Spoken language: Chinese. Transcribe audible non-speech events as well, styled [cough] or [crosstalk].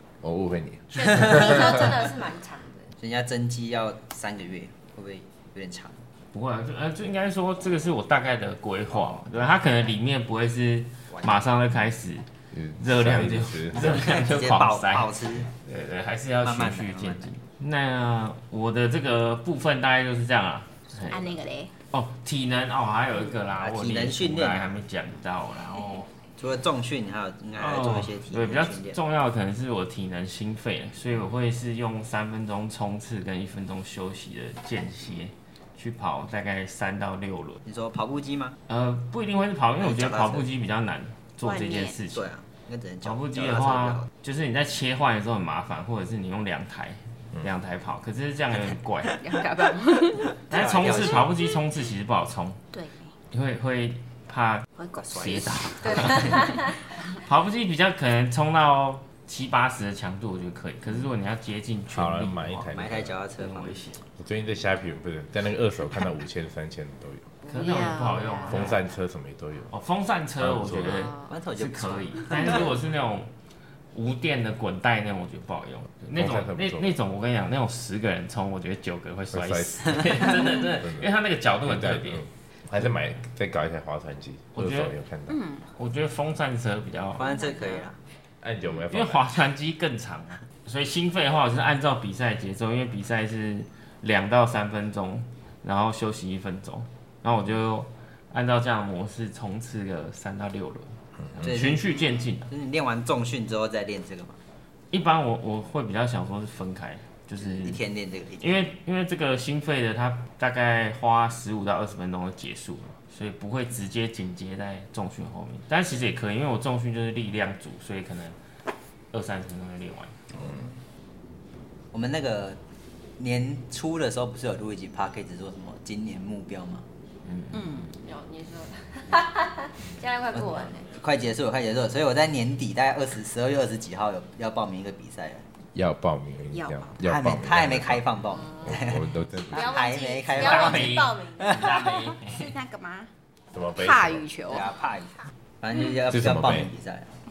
我误会你。确实，听说真的是蛮长的。人家增肌要三个月，会不会有点 [laughs] 长？不会啊，就呃，就应该说这个是我大概的规划嘛，对吧？它可能里面不会是马上就开始嗯热量就上一次热量就直接狂爆塞，爆吃，对对，还是要慢循慢序来渐进。那我的这个部分大概就是这样啊。嘿按那个 [laughs] 嘞，哦，体能哦，还有一个啦啊，我体能连出训练来还没讲到，然 [laughs] 后除了重训，还有应该还要哎做一些体哦对，能比较训练。重要的可能是我体能心肺，所以我会是用三分钟冲刺跟一分钟休息的间歇去跑大概三到六轮。你说跑步机吗？呃，不一定会是跑，因哎为我觉得跑步机比较难做这件事情对。啊，应该只能跑脚步机脚的踏车比较话好，就是你在切换的时候很麻烦，或者是你用两台嗯两台跑，可是这样有点 [laughs] 怪。 [laughs] 两百吧。但是冲刺跑步机冲刺其实不好冲，对，会会怕会 [laughs] 狗跌倒。跑步机比较可能冲到七八十的强度，我觉得可以。可是如果你要接近全好了，力，买一台。买一台脚踏车吧很危。险。我最近在虾皮不是在那个二手看到五千、三千的都有，可是那种也不好用啊。风扇车什么也都有。哦，风扇车我觉得哦馒头就是不错可以，但是如果是那种无电的滚带那种，我觉得不好用。那种风扇很不那错那种我跟你讲，那种十个人冲，我觉得九个会摔会摔 [laughs] 死，真的真的，因为它那个角度很特别。嗯还是买再搞一台划船机，我二觉得手有看到。我觉得风扇车比较好，反正这可以啦。按久我们要因为放哪。划船机更长啊，所以心肺的话，我是按照比赛节奏，因为比赛是两到三分钟，然后休息一分钟，然后我就按照这样的模式冲刺个三到六轮，对循序渐进。啊就是你练完重训之后再练这个嘛，一般我我会比较想说是分开，就是一天练这个，一天因为因为这个心肺的它大概花十五到二十分钟就结束了，所以不会直接紧接在重训后面。但其实也可以，因为我重训就是力量组，所以可能二三十分钟就练完。我们那个年初的时候不是有录一集 p o c k e t 说什么今年目标吗？有你说，现在快过完了，快结束了，快结束了，所以我在年底大概二十十二月二十几号有要报名一个比赛了，要报名，一定要要报他要还报没名。他还没开放报名，我，我们都真不要忘还没记，开不放要忘记 [laughs] 报名。 [laughs] 大杯是那个吗？怎么背？怕羽球对啊，怕一下，反正就是要这是什要么报杯名比赛。